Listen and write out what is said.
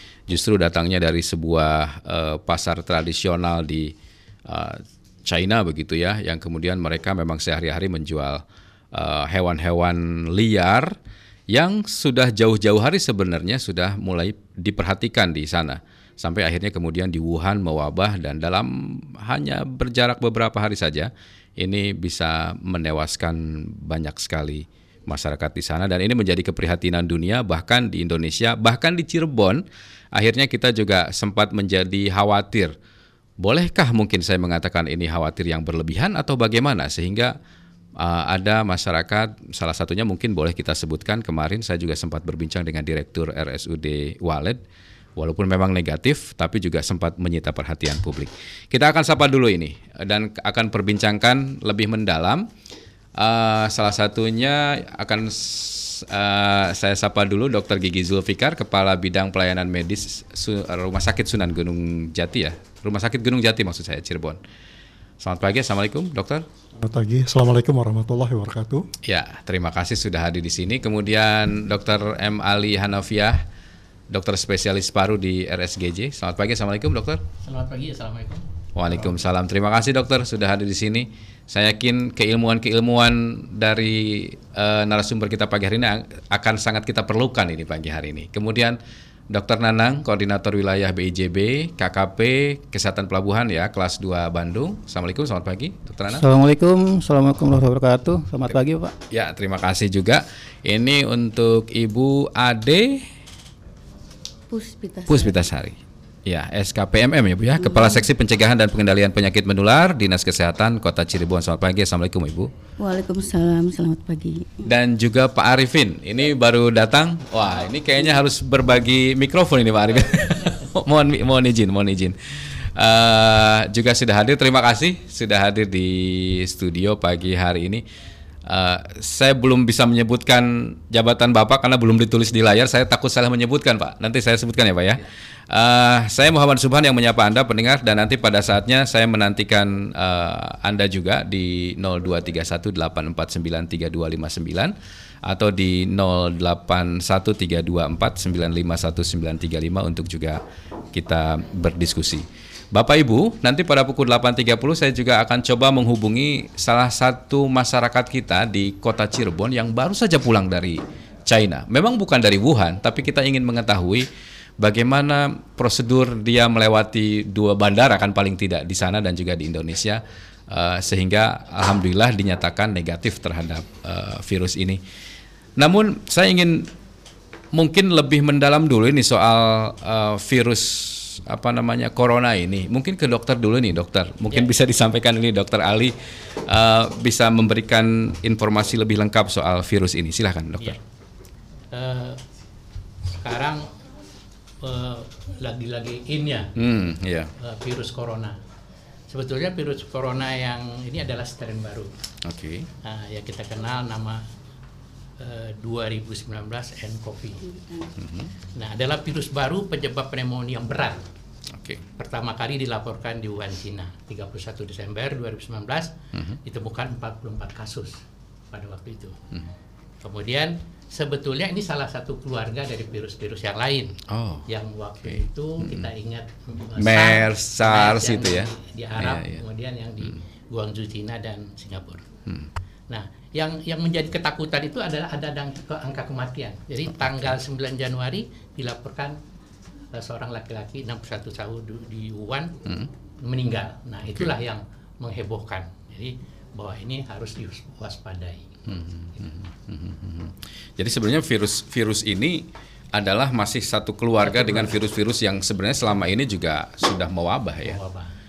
justru datangnya dari sebuah uh, pasar tradisional di uh, China begitu ya yang kemudian mereka memang sehari-hari menjual uh, hewan-hewan liar yang sudah jauh-jauh hari sebenarnya sudah mulai diperhatikan di sana sampai akhirnya kemudian di Wuhan mewabah dan dalam hanya berjarak beberapa hari saja ini bisa menewaskan banyak sekali masyarakat di sana. Dan ini menjadi keprihatinan dunia bahkan di Indonesia bahkan di Cirebon. Akhirnya kita juga sempat menjadi khawatir. Bolehkah mungkin saya mengatakan ini khawatir yang berlebihan atau bagaimana? Sehingga uh, ada masyarakat salah satunya mungkin boleh kita sebutkan kemarin saya juga sempat berbincang dengan direktur RSUD Walid walaupun memang negatif tapi juga sempat menyita perhatian publik. Kita akan sapa dulu ini dan akan perbincangkan lebih mendalam. Uh, salah satunya akan uh, saya sapa dulu Dr. Gigi Zulfikar, Kepala Bidang Pelayanan Medis Rumah Sakit Sunan Gunung Jati ya, Rumah Sakit Gunung Jati maksud saya Cirebon. Selamat pagi, Assalamualaikum dokter. Selamat pagi, Assalamualaikum warahmatullahi wabarakatuh. Ya, terima kasih sudah hadir di sini. Kemudian Dr. M. Ali Hanafiah, dokter spesialis paru di RSGJ. Selamat pagi, Assalamualaikum dokter. Selamat pagi, Assalamualaikum. Waalaikumsalam. Terima kasih dokter sudah hadir di sini. Saya yakin keilmuan-keilmuan dari uh, narasumber kita pagi hari ini akan sangat kita perlukan ini pagi hari ini. Kemudian Dr. Nanang, Koordinator Wilayah BIJB, KKP, Kesehatan Pelabuhan ya, kelas 2 Bandung. Assalamualaikum, selamat pagi, Dr. Nanang. Assalamualaikum, Assalamualaikum warahmatullahi wabarakatuh. Selamat pagi, Pak. Ya, terima kasih juga. Ini untuk Ibu Ade Puspitasari. Puspitasari. Ya, SKPMM ya Bu ya, Kepala Seksi Pencegahan dan Pengendalian Penyakit Menular Dinas Kesehatan Kota Cirebon. Selamat pagi, Assalamualaikum Ibu. Waalaikumsalam, selamat pagi. Dan juga Pak Arifin, ini baru datang. Wah, ini kayaknya harus berbagi mikrofon ini Pak Arifin. mohon mohon izin, mohon izin. Uh, juga sudah hadir, terima kasih sudah hadir di studio pagi hari ini. Uh, saya belum bisa menyebutkan jabatan Bapak karena belum ditulis di layar. Saya takut salah menyebutkan, Pak. Nanti saya sebutkan ya, Pak ya. Uh, saya Muhammad Subhan yang menyapa Anda pendengar dan nanti pada saatnya saya menantikan uh, Anda juga di 02318493259 atau di 081324951935 untuk juga kita berdiskusi. Bapak Ibu, nanti pada pukul 8.30 saya juga akan coba menghubungi salah satu masyarakat kita di kota Cirebon yang baru saja pulang dari China. Memang bukan dari Wuhan, tapi kita ingin mengetahui bagaimana prosedur dia melewati dua bandara kan paling tidak di sana dan juga di Indonesia uh, sehingga alhamdulillah dinyatakan negatif terhadap uh, virus ini. Namun saya ingin mungkin lebih mendalam dulu ini soal uh, virus apa namanya corona ini. Mungkin ke dokter dulu nih dokter. Mungkin ya. bisa disampaikan ini dokter Ali uh, bisa memberikan informasi lebih lengkap soal virus ini. Silahkan dokter. Ya. Uh, sekarang uh, lagi-lagi in ya hmm, yeah. uh, virus corona. Sebetulnya virus corona yang ini adalah strain baru. Oke. Okay. Nah, ya kita kenal nama 2019 nCoV. Mm-hmm. Nah, adalah virus baru penyebab pneumonia yang berat. Oke. Okay. Pertama kali dilaporkan di Wuhan, Cina, 31 Desember 2019 mm-hmm. ditemukan 44 kasus pada waktu itu. Mm-hmm. Kemudian sebetulnya ini salah satu keluarga dari virus-virus yang lain. Oh. Yang waktu okay. itu mm-hmm. kita ingat MERS, SARS, itu ya. Di Arab, yeah, yeah. kemudian yang di mm. Guangzhou, Cina dan Singapura. Mm. Nah, yang yang menjadi ketakutan itu adalah ada angka kematian. Jadi tanggal 9 Januari dilaporkan uh, seorang laki-laki 61 tahun di Wuhan hmm. meninggal. Nah, itulah okay. yang menghebohkan. Jadi bahwa ini harus diwaspadai. Hmm. Hmm. Hmm. Hmm. Jadi sebenarnya virus virus ini adalah masih satu keluarga satu dengan virus-virus yang sebenarnya selama ini juga sudah mewabah ya. Mewabah.